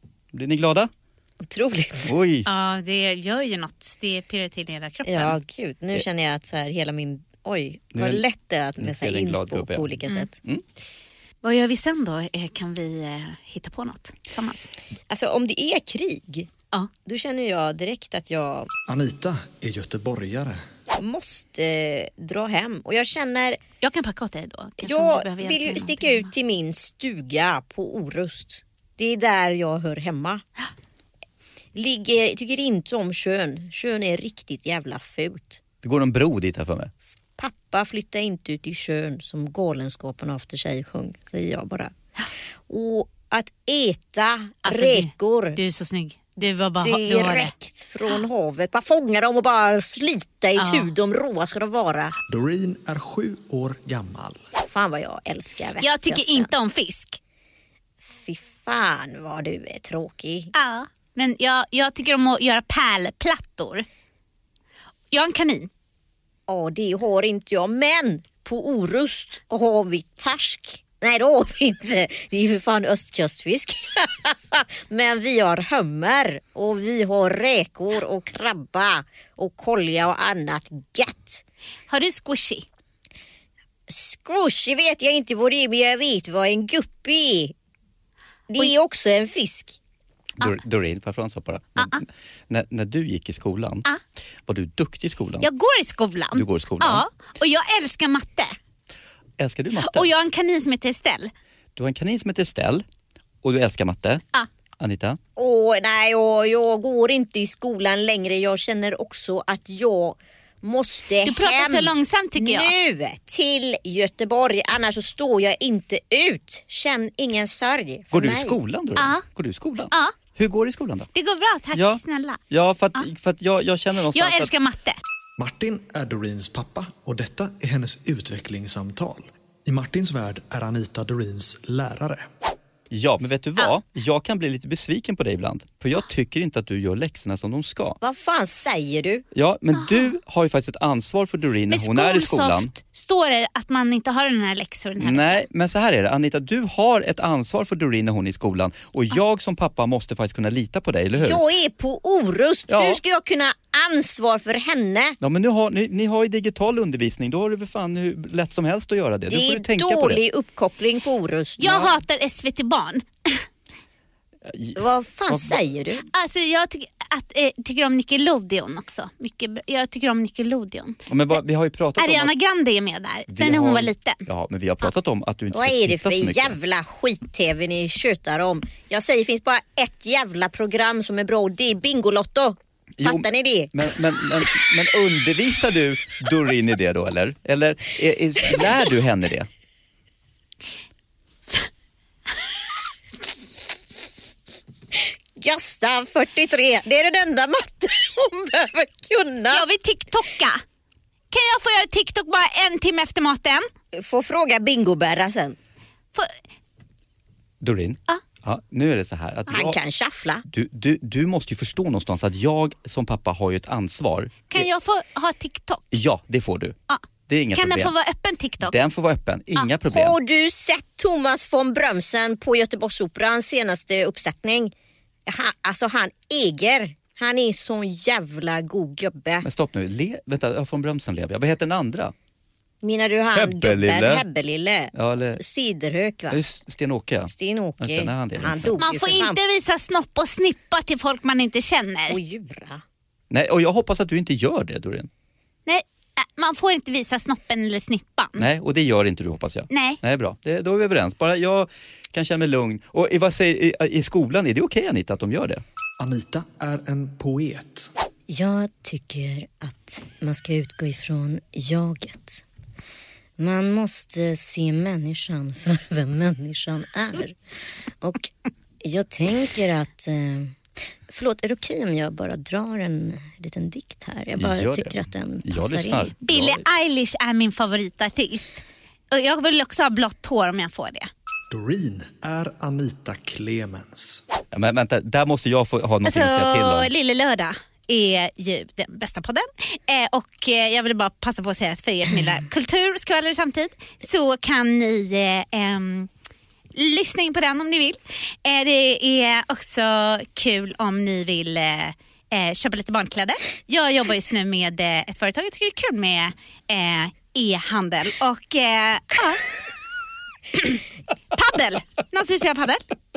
Blir ni glada? Otroligt. Oj! Ja, det gör ju något. Det pirrar till i hela kroppen. Ja, gud. Nu känner jag att så här, hela min... Oj, Nu vad är- lätt det är att nu med så ser här jag en glad inspo gubbe, ja. på olika Mm. sätt. Vad gör vi sen då? Eh, Kan vi eh, hitta på något tillsammans? Alltså om det är krig, Ja. då känner jag direkt att jag Anita är göteborgare. måste eh, dra hem. Och jag känner, Jag kan packa åt dig då. Kanske om du jag behöver hjälp med vill ju någonting sticka ut hemma. till min stuga på Orust. Det är där jag hör hemma. Ligger, tycker inte om kön. Kön är riktigt jävla fult. Det går en bro dit här för mig. Pappa flyttar inte ut i kön som galenskapen efter sig sjöng, säger jag bara. Och att äta Alltså, det- räkor Du är så snygg. Du var bara, du var det. direkt från havet. Bara fånga dem och bara slita i tu. De råa ska de vara. Doreen är sju år gammal. Fan vad jag älskar västkusten. Jag tycker inte om fisk. Fy fan vad du är tråkig. Ja. Men jag, jag tycker om att göra pärlplattor. Jag har en kanin. Ja, det har inte jag. Men på Orust har vi torsk. Nej, det har vi inte. Det är ju för fan östkustfisk. Men vi har hummer och vi har räkor och krabba och kolja och annat gött. Har du squishy? Squishy vet jag inte vad det är, men jag vet vad en guppy är. Det är också en fisk. Dor- Doreen, får jag fråga en sak bara? När, när, när du gick i skolan, var du duktig i skolan? Jag går i skolan. Du går i skolan. Ja, och jag älskar matte. Älskar du matte? Och jag har en kanin som heter Estelle. Du har en kanin som heter Estelle och du älskar matte. Ja. Anita, Åh, nej, jag, jag går inte i skolan längre. Jag känner också att jag måste Du pratar hem så långsamt, tycker jag. Nu till Göteborg, annars så står jag inte ut. Känn ingen sorg för går du i mig. skolan Doreen? Ja. Går du i skolan? Ja. Hur går det i skolan då? Det går bra, tack Ja. snälla. Ja, för att, för att jag, jag känner någonstans Jag älskar matte. Martin är Doreens pappa och detta är hennes utvecklingssamtal. I Martins värld är Anita Doreens lärare. Ja, men vet du vad? Jag kan bli lite besviken på dig ibland. För Ah. jag tycker inte att du gör läxorna som de ska. Vad fan säger du? Ja, men du har ju faktiskt ett ansvar för Doreen när Med hon är i skolan. Skolsoft står det att man inte har den här läxor den här Nej, men så här är det. Anita, du har ett ansvar för Doreen när hon är i skolan och Ah. jag som pappa måste faktiskt kunna lita på dig, eller hur? Jag är på Orust. Ja. Hur ska jag kunna ha ansvar för henne? Ja, men nu har, ni, ni har ju digital undervisning, då har du för fan hur lätt som helst att göra det. du Det får ju är tänka på det. dålig uppkoppling på Orust. Jag hatar SVT Barn. Vad fan säger du? Alltså jag tycker, att, eh, tycker om Nickelodeon också. Mycket, bra. jag tycker om Nickelodeon. Ja, men bara, vi har ju pratat om... Ariana att- Grande är med där, vi sen när hon har- var liten. Ja, men vi har pratat om att du inte Vad ska är det titta så för mycket. jävla skit-tv ni tjötar om? Jag säger det finns bara ett jävla program som är bra och det är Bingolotto. Jo, Fattar ni det? Men, men, men, men undervisar du Doreen i det då eller? Eller är, är, lär du henne det? Gasta 43, det är den enda matten hon behöver kunna. Jag vill TikToka. Kan jag få göra TikTok bara en timme efter maten? Får fråga Bingo-Berra sen. Doreen? Ja. nu är det så här att Han jag, kan shuffla. du, du, du måste ju förstå någonstans att jag som pappa har ju ett ansvar. Kan jag få ha TikTok? Ja, det får du. Ja. Det är inga kan problem. den få vara öppen TikTok? Den får vara öppen, inga problem. Har du sett Thomas von Brömsen på Göteborgsoperans senaste uppsättning? Han, alltså han äger. Han är sån jävla god gubbe. Men stopp nu, Le, vänta, jag från Brömsen lever jag. Vad heter den andra? Menar du han Hebbelille. gubben Hebbelille? Ja, eller... Siderhök va? Ja, just Sten-Åke. Just det, Sten-Åke. nej, han lever Han inte. dog Man ju får för fan. inte visa snopp och snippa till folk man inte känner. Och djura. Nej, och jag hoppas att du inte gör det Doreen. Nej, äh, man får inte visa snoppen eller snippan. Mm. Nej, och det gör inte du hoppas jag. Nej. Nej, bra. Det, då är vi överens. Bara jag kan känna mig lugn. Och i, vad säger, i, i skolan, är det okej Anita att de gör det? Anita är en poet. Jag tycker att man ska utgå ifrån jaget. Man måste se människan för vem människan är. Och jag tänker att... Eh, förlåt, är det okej om jag bara drar en liten dikt här? Jag bara Gör det. tycker att den Jag passar lyssnar. in. Billie Eilish är min favoritartist. Och jag vill också ha blått hår om jag får det. Doreen är Anita Clemens. Ja, men vänta, där måste jag få ha någonting att säga till Alltså, om. Lille Lördag är ju den bästa podden. Eh, och eh, jag vill bara passa på att säga att för er som gillar kultur, skvaller och samtid så kan ni eh, ehm, lyssna in på den om ni vill. Eh, det är också kul om ni vill eh, eh, köpa lite barnkläder. Jag jobbar just nu med eh, ett företag jag tycker det är kul med eh, e-handel och eh, ja. paddel. Någon som vill spela paddel?